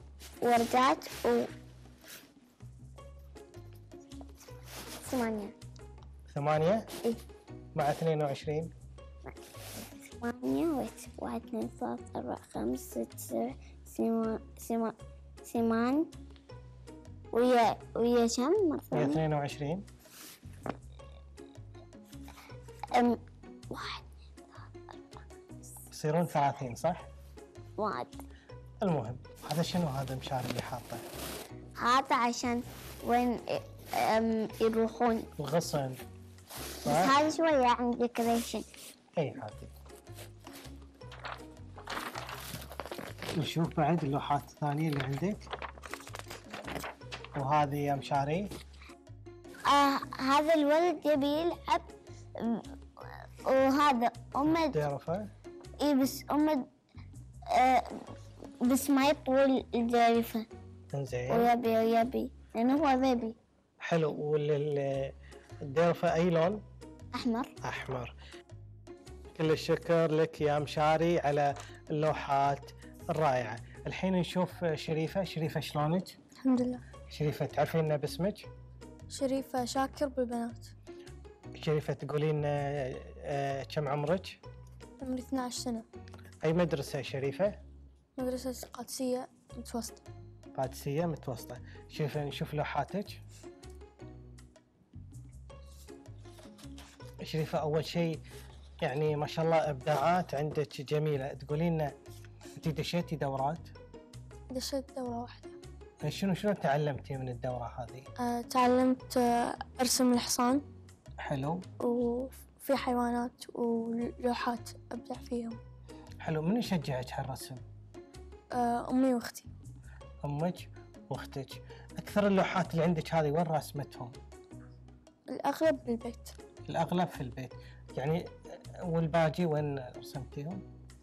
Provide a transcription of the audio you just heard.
وردات و ثمانية ثمانية إيه. مع 22 ثمانية واحد اثنين ثلاثة أربعة خمس ست سبع ثمان ويا ويا كم مرة ثانية؟ 22 أم واحد يصيرون 30 صح؟ واحد المهم هذا شنو هذا مشاري اللي حاطه؟ هذا عشان وين أم يروحون الغصن؟ هذا شوية عن ديكوريشن اي هذه نشوف بعد اللوحات الثانية اللي عندك. وهذه يا مشاري. آه هذا الولد يبي يلعب. وهذا أمه تعرفه؟ إيه بس أمه آه بس ما يطول الجريفة. إنزين. ويبي ويبي. لأنه هو بيبي حلو. والديرفة أي لون؟ أحمر. أحمر. كل الشكر لك يا مشاري على اللوحات. الرائعة. الحين نشوف شريفة. شريفة شلونك؟ الحمد لله. شريفة تعرفين باسمك؟ شريفة شاكر بالبنات. شريفة تقولين آه، آه، كم عمرك؟ عمري 12 سنة. أي مدرسة شريفة؟ مدرسة قادسية متوسطة. قادسية متوسطة. شريفة نشوف لوحاتك. شريفة أول شيء يعني ما شاء الله إبداعات عندك جميلة. تقولين لنا أنت دشيتي دورات؟ دشيت دورة واحدة. شنو شنو تعلمتي من الدورة هذه؟ أه تعلمت آه، أرسم الحصان. حلو. وفي حيوانات ولوحات أبدع فيهم. حلو من يشجعك هالرسم؟ أه أمي وأختي. أمك وأختك. أكثر اللوحات اللي عندك هذه وين رسمتهم؟ الأغلب بالبيت. الأغلب في البيت. يعني والباقي وين رسمتيهم؟